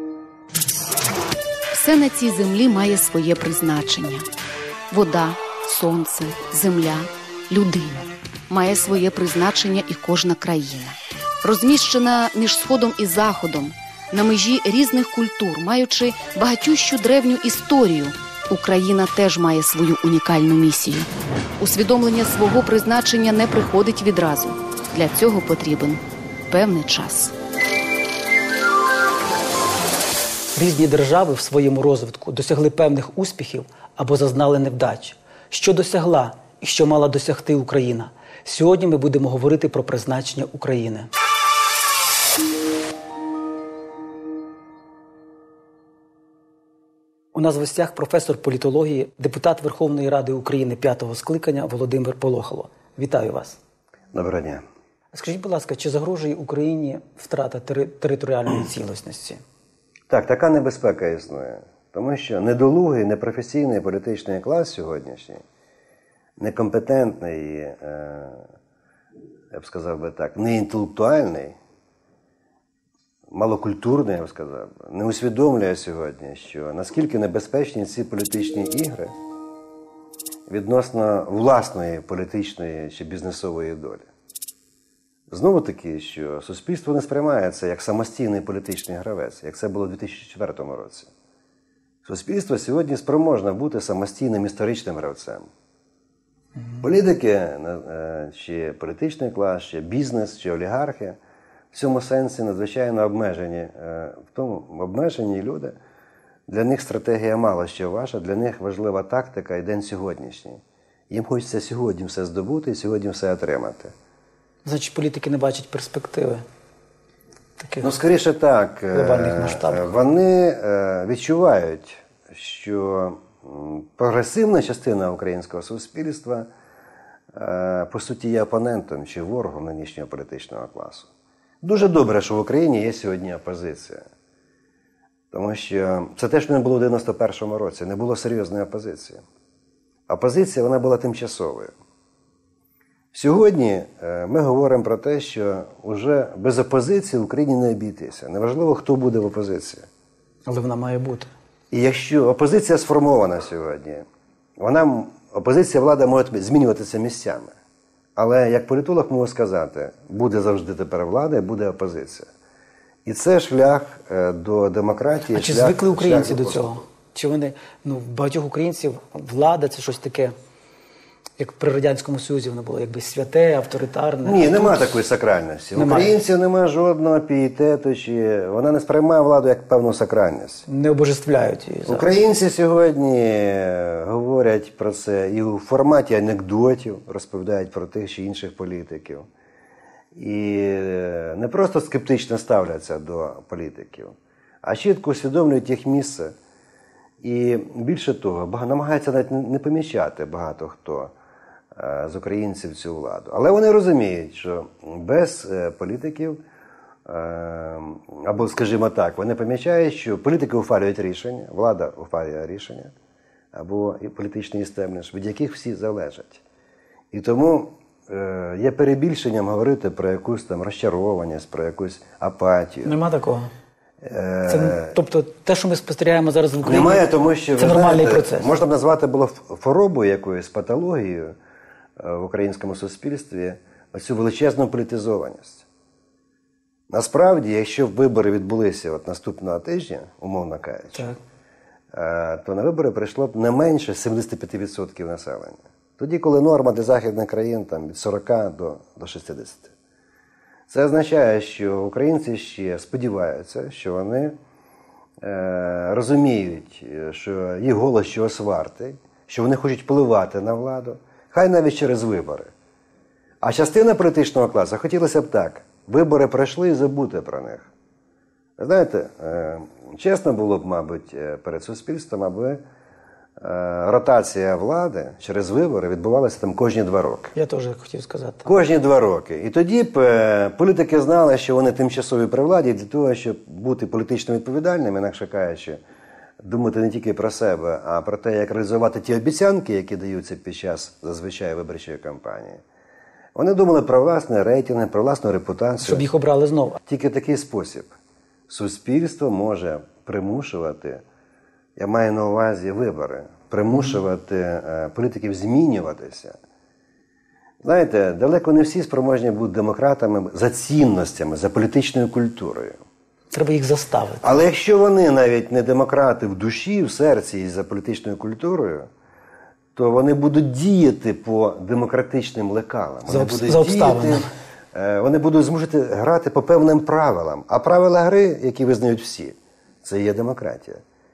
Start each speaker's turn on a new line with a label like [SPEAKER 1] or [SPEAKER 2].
[SPEAKER 1] Все на цій землі має своє призначення: вода, сонце, земля, людина має своє призначення і кожна країна, розміщена між сходом і заходом, на межі різних культур, маючи багатющу древню історію. Україна теж має свою унікальну місію. Усвідомлення свого призначення не приходить відразу. Для цього потрібен певний час.
[SPEAKER 2] Різні держави в своєму розвитку досягли певних успіхів або зазнали невдач. Що досягла і що мала досягти Україна? Сьогодні ми будемо говорити про призначення України. У нас в гостях професор політології, депутат Верховної Ради України п'ятого скликання Володимир Полохало. Вітаю вас.
[SPEAKER 3] Доброго дня.
[SPEAKER 2] Скажіть, будь ласка, чи загрожує Україні втрата тери- територіальної цілісності?
[SPEAKER 3] Так, така небезпека існує. Тому що недолугий, непрофесійний політичний клас сьогоднішній, некомпетентний, е, я б сказав би так, неінтелектуальний, малокультурний, я б сказав, не усвідомлює сьогодні, що наскільки небезпечні ці політичні ігри відносно власної політичної чи бізнесової долі. Знову таки, що суспільство не сприймається як самостійний політичний гравець, як це було у 2004 році. Суспільство сьогодні спроможне бути самостійним історичним гравцем. Політики, е, чи політичний клас, чи бізнес, чи олігархи в цьому сенсі надзвичайно обмежені. Е, В тому обмежені люди. Для них стратегія мало що ваша, для них важлива тактика і день сьогоднішній. Їм хочеться сьогодні все здобути і сьогодні все отримати.
[SPEAKER 2] Значить, політики не бачать перспективи. Таких
[SPEAKER 3] Ну, скоріше так. Е,
[SPEAKER 2] глобальних.
[SPEAKER 3] Вони е, відчувають, що прогресивна частина українського суспільства по суті є опонентом чи ворогом нинішнього політичного класу. Дуже добре, що в Україні є сьогодні опозиція. Тому що це теж не було у 91-му році, не було серйозної опозиції. Опозиція вона була тимчасовою. Сьогодні е, ми говоримо про те, що вже без опозиції в Україні не обійтися. Неважливо, хто буде в опозиції.
[SPEAKER 2] Але вона має бути.
[SPEAKER 3] І якщо опозиція сформована сьогодні, вона опозиція влада може змінюватися місцями. Але як політолог можу сказати, буде завжди тепер влада, і буде опозиція. І це шлях е, до демократії.
[SPEAKER 2] А чи
[SPEAKER 3] шлях-
[SPEAKER 2] звикли українці до
[SPEAKER 3] поступу.
[SPEAKER 2] цього? Чи вони ну в багатьох українців влада це щось таке, як при радянському союзі воно було, якби святе, авторитарне.
[SPEAKER 3] Ні, нема такої сакральності. У
[SPEAKER 2] Немає.
[SPEAKER 3] українців немає жодного пієтету, чи вона не сприймає владу як певну сакральність.
[SPEAKER 2] не обожествляють її. зараз.
[SPEAKER 3] Українці сьогодні е, говорять про це і у форматі анекдотів розповідають про тих чи інших політиків. І е, не просто скептично ставляться до політиків, а чітко усвідомлюють їх місце. І більше того, намагаються навіть не- помічати багато хто з українців цю владу. Але вони розуміють, що без е, політиків, е, або, скажімо так, вони помічають, що політики ухвалюють рішення, влада ухвалює рішення, або політичний істебліш, від яких всі залежать. І тому е, є перебільшенням говорити про якусь там розчарованість, про якусь апатію.
[SPEAKER 2] Нема такого.
[SPEAKER 3] Е,
[SPEAKER 2] Це, тобто, те, що ми спостерігаємо зараз в Україні,
[SPEAKER 3] Немає, тому що
[SPEAKER 2] це
[SPEAKER 3] ви
[SPEAKER 2] нормальний
[SPEAKER 3] знаєте,
[SPEAKER 2] процес.
[SPEAKER 3] Можна б назвати було хворобою якоюсь патологією е, в українському суспільстві оцю величезну політизованість. Насправді, якщо вибори відбулися от наступного тижня, умовно кажучи,
[SPEAKER 2] Так.
[SPEAKER 3] е, то на вибори прийшло б не менше 75% населення. Тоді, коли норма для західних країн там, від 40 до, до 60. Це означає, що українці ще сподіваються, що вони е, розуміють, е, що їх голос чогось вартий, що вони хочуть впливати на владу, хай навіть через вибори. А частина політичного класу хотілося б так: вибори пройшли і забути про них. Знаєте, е, чесно було б, мабуть, е, перед суспільством, аби е, ротація влади через вибори відбувалася там кожні два роки.
[SPEAKER 2] Я теж хотів сказати.
[SPEAKER 3] Кожні два роки. І тоді б політики знали, що вони тимчасові при владі для того, щоб бути політично відповідальними, інакше кажучи, думати не тільки про себе, а про те, як реалізувати ті обіцянки, які даються під час зазвичай виборчої кампанії. Вони думали про власне рейтинги, про власну репутацію.
[SPEAKER 2] Щоб їх обрали знову.
[SPEAKER 3] Тільки такий спосіб суспільство може примушувати, я маю на увазі вибори, примушувати е, політиків змінюватися. Знаєте, далеко не всі спроможні бути демократами за цінностями, за політичною культурою.
[SPEAKER 2] Треба їх заставити.
[SPEAKER 3] Але якщо вони навіть не демократи в душі, в серці і за політичною культурою, то вони будуть діяти по демократичним лекалам.
[SPEAKER 2] За
[SPEAKER 3] Вони
[SPEAKER 2] обс-
[SPEAKER 3] будуть
[SPEAKER 2] за обставинами.
[SPEAKER 3] е, вони будуть змушувати грати по певним правилам. А правила гри, які визнають всі, це є демократія.